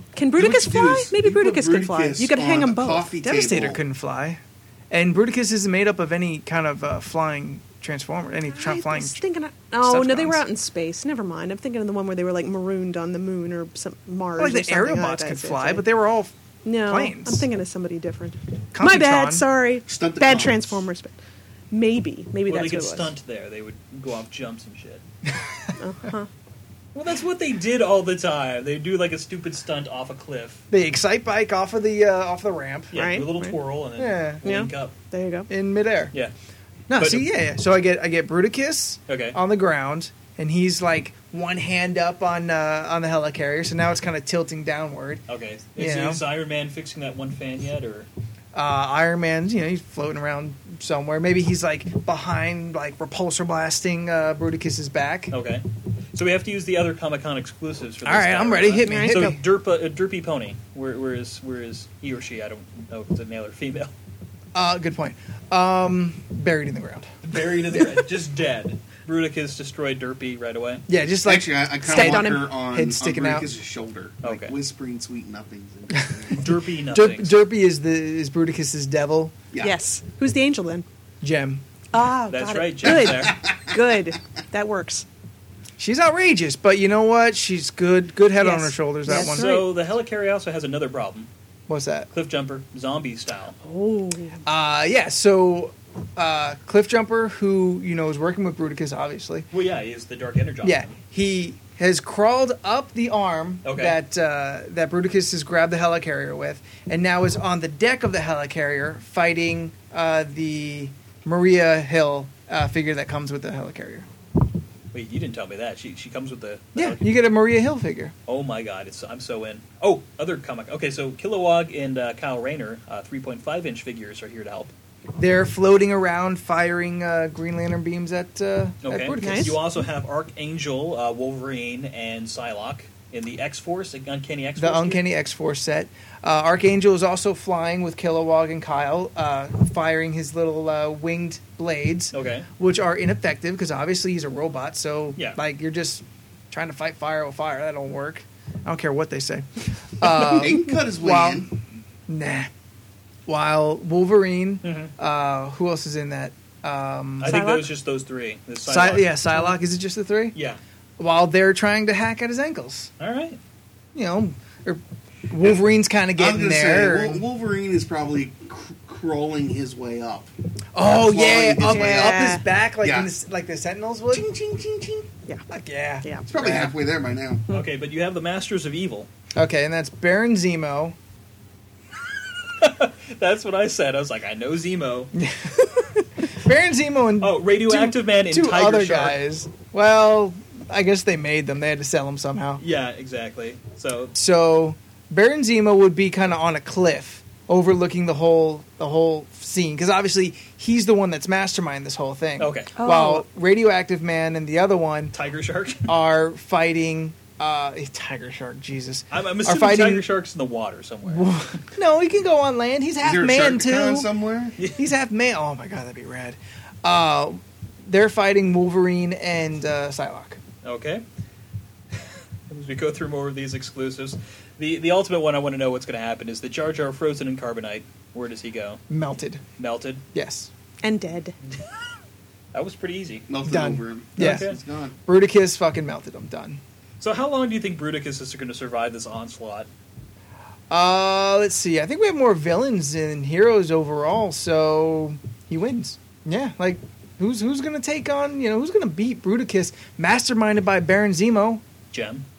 Can You know what Bruticus you do fly? is Maybe you put Bruticus could fly. Bruticus You could hang them on a both. coffee table. Devastator couldn't fly, and Bruticus is made up of any kind of uh, flying transformer, any tra- I flying. was thinking. Of, oh no, they Decepticons. were out in space. Never mind. I'm thinking of the one where they were like marooned on the moon or some Mars. Like or the something like Aerobots that, could so fly, it's but like- they were all no. planes. I'm thinking of somebody different. My Computron. bad. Sorry. Stunt the bad cons. Transformers, but maybe maybe Well, they that's could what it was. stunt there. They would go off jumps and shit. Uh-huh. Well, that's what they did all the time. They do like a stupid stunt off a cliff. the Excite Bike off of the uh, off the ramp Yeah, Right, do a little right. twirl and then Yeah. link Yeah. up. There you go. in midair. Yeah. No, But- see, yeah, yeah. So I get I get Bruticus Okay. on the ground, and he's like one hand up on uh, on the helicarrier, so now it's kind of tilting downward. Okay. Is, Yeah. is Iron Man fixing that one fan yet, or Uh, Iron Man's, you know, he's floating around somewhere. Maybe he's like behind, like repulsor blasting uh, Bruticus's back. okay? So we have to use the other Comic Con exclusives for this. All right, time, I'm ready. huh? Hit me, hit so me. Derpa, uh, Derpy Pony. Where, where is where is he or she? I don't know if it's a male or female. Uh, good point. Um, buried in the ground. Buried in the ground, just dead. Bruticus destroyed Derpy right away. Yeah, just like Actually, I, I kind of stayed on want him, her on, head on sticking out. Bruticus's shoulder, like Okay. whispering sweet nothings. Derp, Derpy nothing. Derpy is the is Bruticus's devil Yeah. Yes. Who's the angel then? gem. Ah, That's got it. right, Jim's Good. there. Good. That works. She's outrageous, but you know what? She's good. Good head on Yes. her shoulders. That Yes. one. So the Helicarrier also has another problem. What's that? Cliff jumper, zombie style. Oh. Uh, yeah, so uh, Cliff Jumper, who you know is working with Bruticus, obviously. Well, yeah, he's the Dark Energon. Yeah, he has crawled up the arm Okay. that uh, that Bruticus has grabbed the helicarrier with, and now is on the deck of the helicarrier fighting uh, the Maria Hill uh, figure that comes with the helicarrier. Wait, you didn't tell me that. She she comes with the. the Yeah, Helicarrier. you get a Maria Hill figure. Oh my god, it's I'm so in. Oh, other comic. Okay, so Kilowog and uh, Kyle Rayner, uh, 3.5 inch figures are here to help. They're floating around, firing uh, Green Lantern beams at uh, Okay. at Bruticus. Nice. You also have Archangel, uh, Wolverine, and Psylocke in the X Force, Uncanny X Force. the Uncanny X Force set. Uh, Archangel is also flying with Kilowog and Kyle, uh, firing his little uh, winged blades, Okay. which are ineffective because obviously he's a robot. So, Yeah. like, you're just trying to fight fire with fire. That don't work. I don't care what they say. Um, he can cut his way Wow. in. Nah. While Wolverine, Mhm. uh, who else is in that? Um, I think Psylocke? that was just those three. The Uh, Psylocke. Psy- yeah, Psylocke. Is it just the three? Yeah. While they're trying to hack at his ankles, All right. you know, or Wolverine's kind of I was getting gonna there. say, Wol- Wolverine is probably cr- crawling his way up. Oh Clawing yeah, his up, way up up. his back like Yeah. in the, like the Sentinels would. Ching, ching, ching, ching. Fuck yeah. Yeah. It's probably Yeah. halfway there by now. Okay, but you have the Masters of Evil. Okay, and that's Baron Zemo. That's what I said. I was like, I know Zemo. Baron Zemo and Oh, Radioactive Man and two Tiger other Shark. guys. Well, I guess they made them. They had to sell them somehow. Yeah, exactly. So So Baron Zemo would be kind of on a cliff, overlooking the whole the whole scene because obviously he's the one that's mastermind this whole thing. Okay. Oh. While Radioactive Man and the other one Tiger Shark. are fighting uh, eh, Tiger Shark. Jesus. I'm, I'm assuming fighting- Tiger Shark's in the water somewhere. No, he can go on land. He's half Is there a man shark too. con somewhere? He's half man. Oh my god, that'd be rad. Uh, they're fighting Wolverine and uh, Psylocke. Okay. As we go through more of these exclusives, the the ultimate one I want to know what's going to happen is the Jar Jar frozen in carbonite. Where does he go? Melted. Melted. Yes. And dead. That was pretty easy. Melted Done. over him. Yeah. Okay. He's gone. Bruticus fucking melted him. Done. So how long do you think Bruticus is going to survive this onslaught? Uh, let's see. I think we have more villains than heroes overall, so he wins. Yeah, like who's who's gonna take on you know who's gonna beat Bruticus, masterminded by Baron Zemo. Gem.